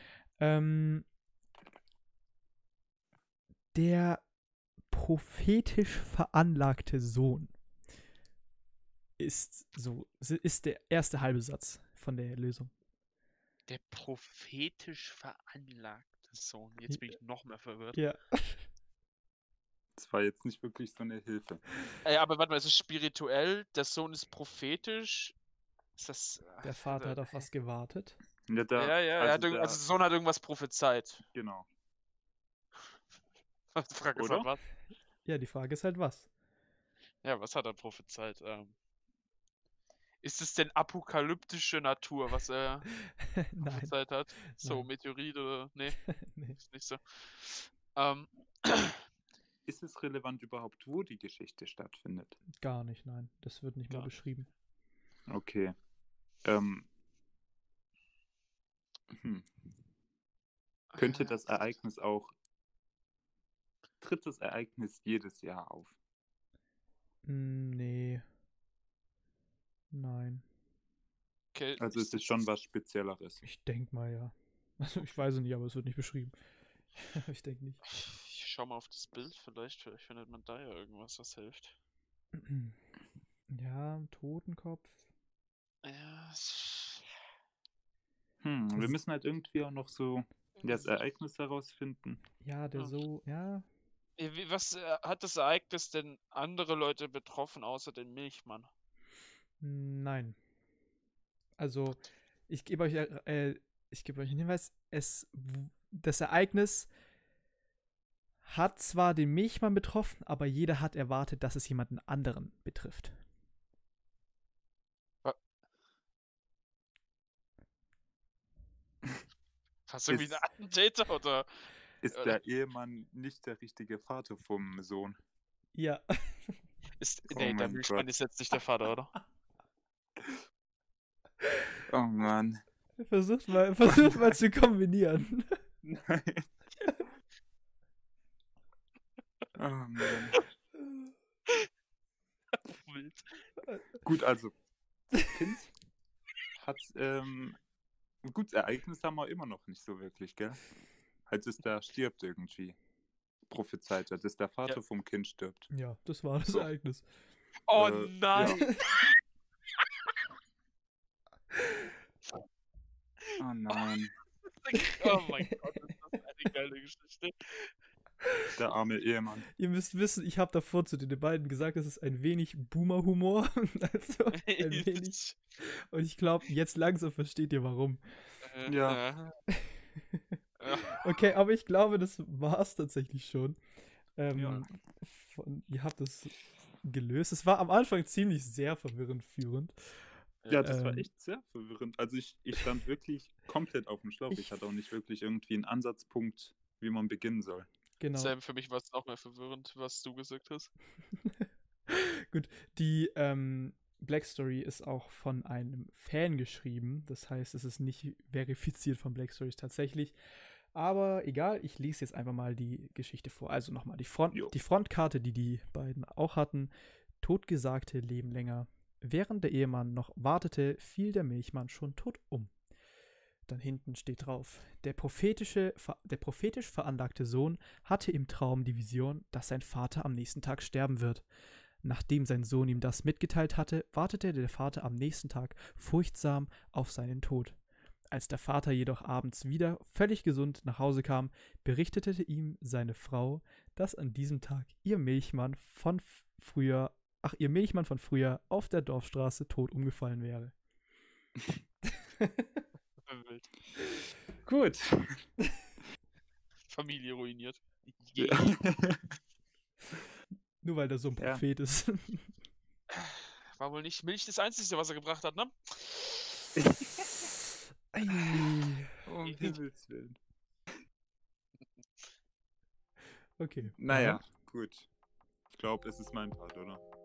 Ähm, der prophetisch veranlagte Sohn ist so ist der erste halbe Satz von der Lösung. Der prophetisch veranlagte Sohn. Jetzt bin ich noch mehr verwirrt. Ja. Das war jetzt nicht wirklich so eine Hilfe. Äh, aber warte mal, es ist spirituell, der Sohn ist prophetisch. Ist das. ach, Der Vater hat also- auf was gewartet. Ja, da, Ja, ja, er hat, also, irg- da, also der Sohn hat irgendwas prophezeit. genau. Frage ist Oder? halt was? Ja, die Frage ist halt was. Ja, was hat er prophezeit? Ähm, ist es denn apokalyptische Natur, was er Nein. prophezeit hat? So, Nein. Meteorite, nee. Nee. Ist nicht so. Ähm, Ist es relevant überhaupt, wo die Geschichte stattfindet? Gar nicht, nein. Das wird nicht mal Gar nicht. beschrieben. Okay. Ähm. Hm. Könnte äh, das Ereignis auch. Tritt das Ereignis jedes Jahr auf? Mm, Nee. Nein. Okay, Also ist es ist das- schon was Spezielleres. Ich denke mal ja. Also ich weiß es nicht, aber es wird nicht beschrieben. ich denke nicht. Ich schau mal auf das Bild, vielleicht, vielleicht findet man da ja irgendwas, was hilft. Ja, Totenkopf. Ja, es- Hm, wir Das- müssen halt irgendwie auch noch so das Ereignis herausfinden. Ja, der Ah. so. Ja. Ja, wie- Was äh, hat das Ereignis denn andere Leute betroffen, außer den Milchmann? Nein. Also, ich gebe euch, äh, ich gebe euch einen Hinweis. Es, w- das Ereignis hat zwar den Milchmann betroffen, aber jeder hat erwartet, dass es jemanden anderen betrifft. Hast du irgendwie Ist- einen Attentäter oder? Ist Oder- der Ehemann nicht der richtige Vater vom Sohn? Ja. Ist, Oh nee, der mein Milchmann Gott. ist jetzt nicht der Vater, oder? Oh Mann. Versuch mal, versuch mal zu kombinieren. Nein. oh, Mann. Wild. Gut, also, Pins hat, ähm, ein gutes Ereignis haben wir immer noch nicht so wirklich, gell? Als es da stirbt irgendwie. Prophezeit hat, dass der Vater vom Kind stirbt. Ja, das war das So. Ereignis. Oh Äh, nein! Oh nein, Oh mein Gott, ist das eine geile Geschichte. der arme Ehemann. Ihr müsst wissen, ich habe davor zu den beiden gesagt, es ist ein wenig Boomer-Humor. Also ein äh, wenig. Und ich glaube, jetzt langsam versteht ihr warum. Äh, Ja. äh. Ja. Okay, aber ich glaube, das war's tatsächlich schon. Ähm, Ja. von, ihr habt es gelöst. Es war am Anfang ziemlich sehr verwirrend führend. Ja, das war Ähm. echt sehr verwirrend. Also ich, ich stand wirklich komplett auf dem Schlauch. Ich- Ich hatte auch nicht wirklich irgendwie einen Ansatzpunkt, wie man beginnen soll. Genau. Sam, für mich war es noch mehr verwirrend, was du gesagt hast. Gut, die ähm, Black Story ist auch von einem Fan geschrieben. Das heißt, es ist nicht verifiziert von Black Stories tatsächlich. Aber egal, ich lese jetzt einfach mal die Geschichte vor. Also nochmal die, Front, Jo. die Frontkarte, die die beiden auch hatten. Totgesagte leben länger. Während der Ehemann noch wartete, fiel der Milchmann schon tot um. Dann hinten steht drauf, der, prophetische, ver- der prophetisch veranlagte Sohn hatte im Traum die Vision, dass sein Vater am nächsten Tag sterben wird. Nachdem sein Sohn ihm das mitgeteilt hatte, wartete der Vater am nächsten Tag furchtsam auf seinen Tod. Als der Vater jedoch abends wieder völlig gesund nach Hause kam, berichtete ihm seine Frau, dass an diesem Tag ihr Milchmann von f- früher, ach ihr Milchmann von früher auf der Dorfstraße tot umgefallen wäre. Wild. Gut. Familie ruiniert. Nur weil der so ein Ja. Prophet ist. War wohl nicht Milch das Einzige, was er gebracht hat, ne? Ei. um Himmels Willen. okay. Naja, gut. Ich glaube, es ist mein Part, oder?